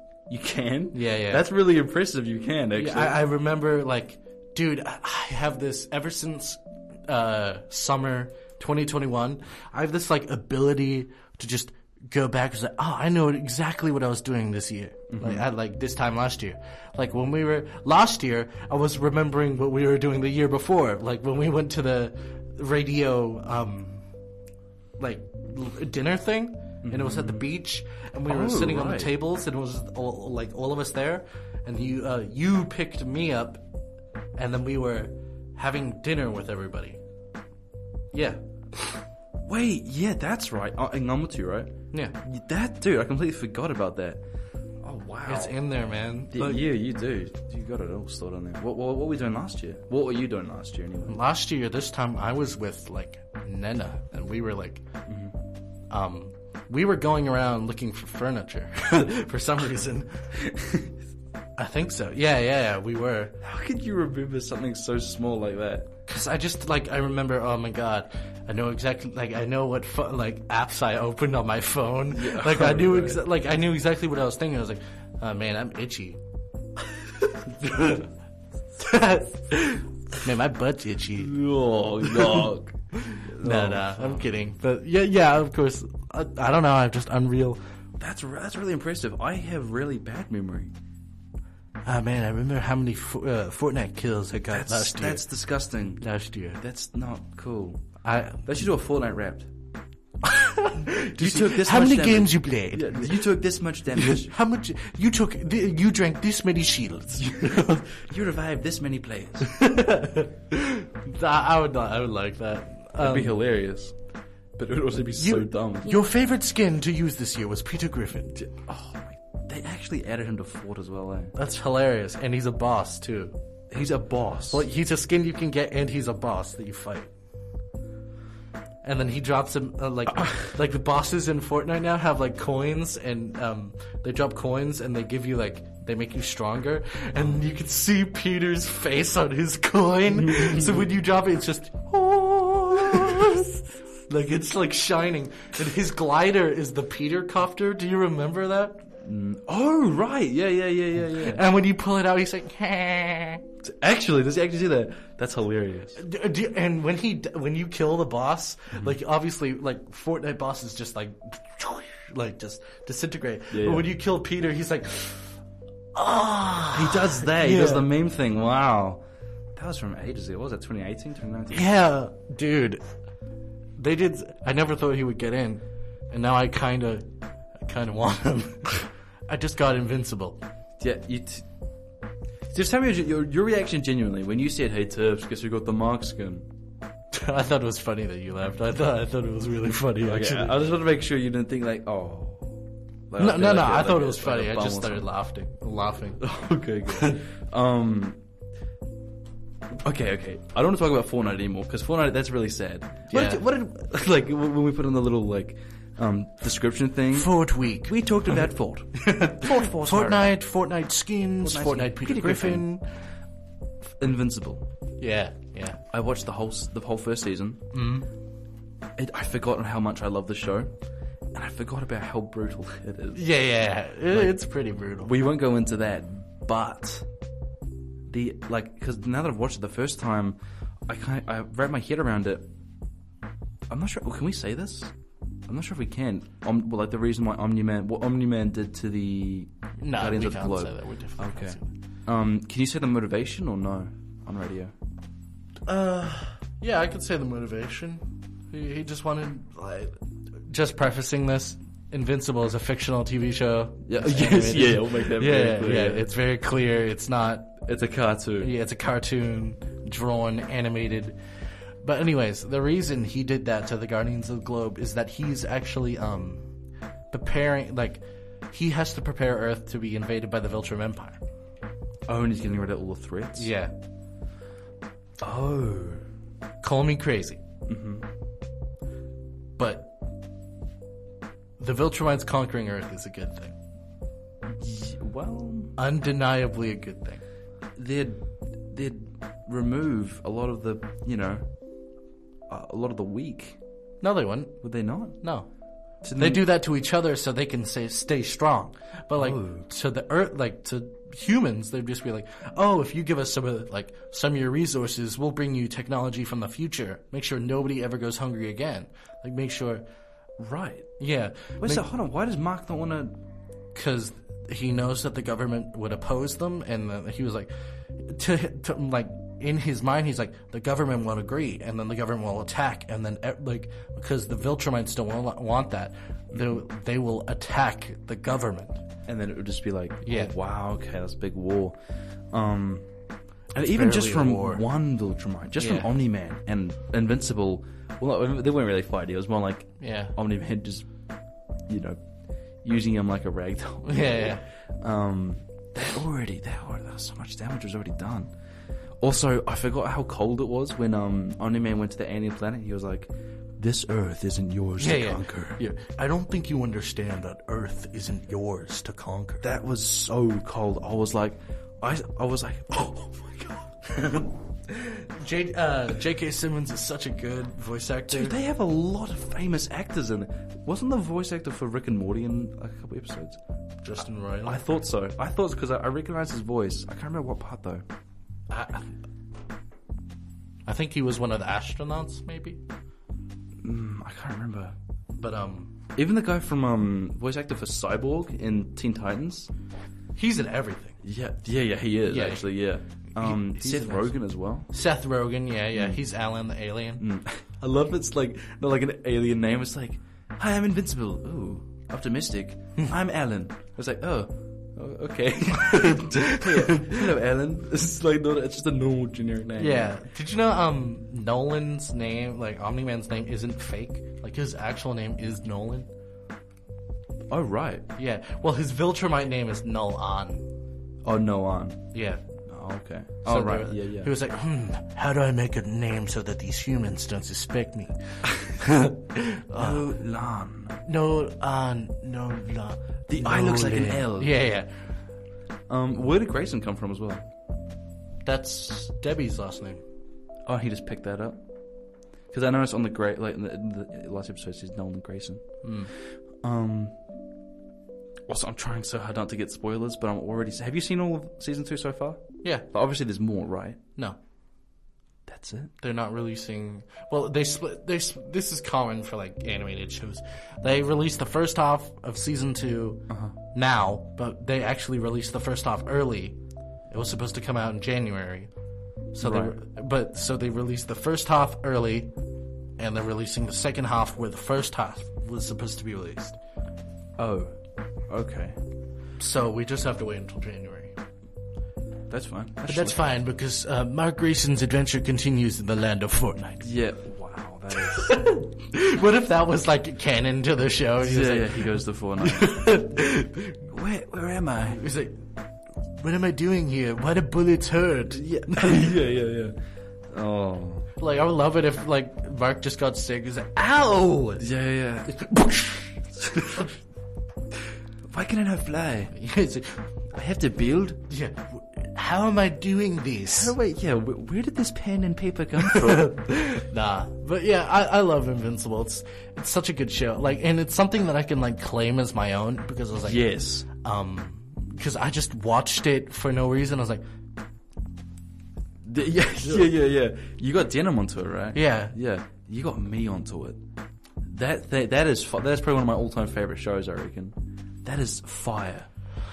You can? Yeah, yeah. That's really impressive. You can, actually. Yeah, I, I remember, like, dude, I I have this ever since uh, summer 2021. I have this like ability to just go back and say, "Oh, I know exactly what I was doing this year." Like, at like this time last year, like when we were last year, I was remembering what we were doing the year before, like when we went to the radio um, like l- dinner thing, and it was at the beach, and we Mm-hmm. Oh, were sitting on the right. tables, and it was all, like all of us there, and you uh, you picked me up, and then we were having dinner with everybody. Yeah, Wait, yeah, that's right. Uh, in number two, right? yeah, Y- That dude, I completely forgot about that. Oh wow. it's in there, man. yeah, yeah, you do. You got it all stored on there. What, what, what were we doing last year? What were you doing last year anyway? Last year, this time I was with like Nena, and we were like, Mm-hmm. um, we were going around looking for furniture for some reason. I think so. Yeah, yeah, yeah. We were. How could you remember something so small like that? Cause I just like I remember. Oh my god, I know exactly. Like I know what pho- like apps I opened on my phone. like I knew. Exa- like I knew exactly what I was thinking. I was like, oh man, I'm itchy. man, my butt's itchy. Oh, dog. No, no, I'm kidding. But yeah, yeah, of course. I, I don't know. I'm just unreal. that's re- that's really impressive. I have really bad memory. Ah man, I remember how many fo- uh, Fortnite kills I got That's last year. that's disgusting. last year. That's not cool. I. They should do a Fortnite rap. You took this how much many damage. games you played? You took this much damage. How much you took? th- You drank this many shields. you revived this many players. I would not. I would like that. Um, It'd be hilarious, but it would also be so you- dumb. Your favorite skin to use this year was Peter Griffin. Oh my! They actually added him to Fort as well. Eh? That's hilarious, and he's a boss too. He's a boss. Well, he's a skin you can get, and he's a boss that you fight. And then he drops him uh, like like the bosses in Fortnite now have like coins, and um, they drop coins, and they give you like they make you stronger, and you can see Peter's face on his coin. so when you drop it, it's just. Like it's like shining, and his glider is the Peter copter. Do you remember that? oh right, yeah, yeah, yeah, yeah, yeah. And when you pull it out, he's like, Actually, does he actually do that? That's hilarious. D- d- and when he d- when you kill the boss, like obviously like Fortnite bosses just like like just disintegrate. Yeah, But yeah. when you kill Peter, he's like ah. He does that. He Yeah. does the meme thing. Wow, that was from ages ago. What was that 2018, 2019? Yeah, dude. They did I never thought he would get in. And now I kind of I kind of want him. I just got invincible. Yeah, you. T- just tell me your, your, your reaction genuinely when you said, "Hey, Tips, guess who got the mark skin?" I thought it was funny that you laughed. I thought I thought it was really funny Okay, actually. I I just want to make sure you didn't think like, oh. Like, no, okay, no, like no. a- I like thought a- it was like a funny. I bum just or started laughing, laughing. something. Okay, good. um. Okay, okay. I don't want to talk about Fortnite anymore because Fortnite that's really sad. What Yeah. did, what did like w- when we put in the little like um description thing? Fort week. we talked about Fort. Fort, Fort, Fortnite, Fortnite skins, Fortnite Fortnite, skin. Peter, Peter Griffin. Griffin. Invincible. Yeah, yeah. I watched the whole s- the whole first season. Mm. It, I forgot how much I love the show, and I forgot about how brutal it is. Yeah, yeah. It, it's pretty brutal. We won't go into that, but the like because now that I've watched it the first time, I kind I wrapped my head around it. I'm not sure. Can we say this? I'm not sure if we can. Um, well, like the reason why Omni Man, what Omni Man did to the no, Guardians we of the can't Globe. say that. We're definitely Okay. okay. Um, can you say the motivation or no on radio? Uh, yeah, I could say the motivation. He, he just wanted. Like, just prefacing this, Invincible is a fictional TV show. It's animated. make that Yeah, yeah, It's very clear. It's not. It's a cartoon. Yeah, it's a cartoon, drawn, animated. But anyways, the reason he did that to the Guardians of the Globe is that he's actually um preparing like he has to prepare Earth to be invaded by the Viltrum Empire. Oh, and he's getting rid of all the threats. Yeah. Oh. Call me crazy. But The Viltrumites conquering Earth is a good thing. Well, Undeniably a good thing. they'd they'd remove a lot of the you know a a lot of the weak, No, they wouldn't. would they not? No. To They do that to each other so they can say, stay strong. But like to the earth, like to humans, they'd just be like, "Oh, if you give us some of the- like some of your resources, we'll bring you technology from the future. Make sure nobody ever goes hungry again. Like make sure, right. yeah, Wait, so hold on. Why does Mark not want to? because he knows that the government would oppose them, and uh, he was like, to, to like in his mind, he's like, the government won't agree, and then the government will attack, and then e- like because the Viltrumites don't wa- want that, they they will attack the government. And then it would just be like, Yeah. oh, wow, okay, that's a big war. Um, and even just barely from a war. one Viltrumite, just Yeah. from Omni Man and Invincible. Well, they weren't really fighting. It was more like Yeah. Omni Man just, you know, using him like a ragdoll. Yeah, yeah. Um, they already they already there was so much damage was already done. Also, I forgot how cold it was when um Omni Man went to the alien planet. He was like, "This Earth isn't yours yeah, to yeah. conquer." Yeah. I don't think you understand that Earth isn't yours to conquer. That was so cold. I was like, I I was like, oh my god. J- uh, J.K. Simmons is such a good voice actor. Dude, they have a lot of famous actors in it. Wasn't the voice actor for Rick and Morty in a couple episodes? Justin Roiland. I thought so. I thought because I, I recognized his voice. I can't remember what part though. I, I think he was one of the astronauts, maybe. Mm, I can't remember. But um, Even the guy from um, voice actor for Cyborg in Teen Titans. he's in everything. Yeah, yeah, yeah. He is Yeah. actually. Yeah. Um, he's Seth an ex- Rogen as well. Seth Rogen, yeah, Mm-hmm. yeah, he's Alan the alien. I love it's like not like an alien name. It's like, hi, I'm invincible. Ooh, optimistic. I'm Alan. It's like, oh, o- okay. Hello, Alan. It's like not. It's just a normal generic name. Yeah. Did you know um Nolan's name, like Omni Man's name, isn't fake? Like his actual name is Nolan. Oh right. Yeah. Well, his Viltrumite name is Nolan. Oh no, on. Yeah. Oh, okay. So Oh they right. were- Yeah, yeah. He was like, hmm, how do I make a name so that these humans don't suspect me? oh, Lan. No, uh, no, no. The eye looks like an L. Yeah, yeah. Um, where did Grayson come from as well? That's Debbie's last name. Oh, he just picked that up. Because I noticed on the great like in the, in the last episode, he's Nolan Grayson. Um. Also, I'm trying so hard not to get spoilers, but I'm already. Have you seen all of season two so far? Yeah. But obviously, there's more, right? No. That's it. they're not releasing. Well, they split. They s- this is common for like animated shows. They release the first half of season 2 Uh-huh. now, but they actually released the first half early. It was supposed to come out in January, so they were, but so they released the first half early, and they're releasing the second half where the first half was supposed to be released. Oh, okay. So we just have to wait until January. That's fine. But that's fine because uh, Mark Grayson's adventure continues in the land of Fortnite. yeah. Wow, that is. What if that was like canon to the show? He was yeah, like, yeah, he goes to Fortnite. where, where am I? He's like, what am I doing here? Why do bullets hurt? Yeah, yeah, yeah, yeah. Oh, Like, I would love it if, like, Mark just got sick. He's like, ow! yeah, yeah. Why can I not fly? He's like, I have to build. yeah, w- how am I doing this? Oh wait, yeah. Where, where did this pen and paper come from? Nah. But yeah, I, I love Invincible. It's, it's such a good show. Like, and it's something that I can, like, claim as my own because I was like, yes. um, because I just watched it for no reason. I was like, The- yeah, yeah, yeah, yeah. You got denim onto it, right? yeah, Yeah. You got me onto it. That that, that is fi- that's probably one of my all time favorite shows. I reckon. That is fire.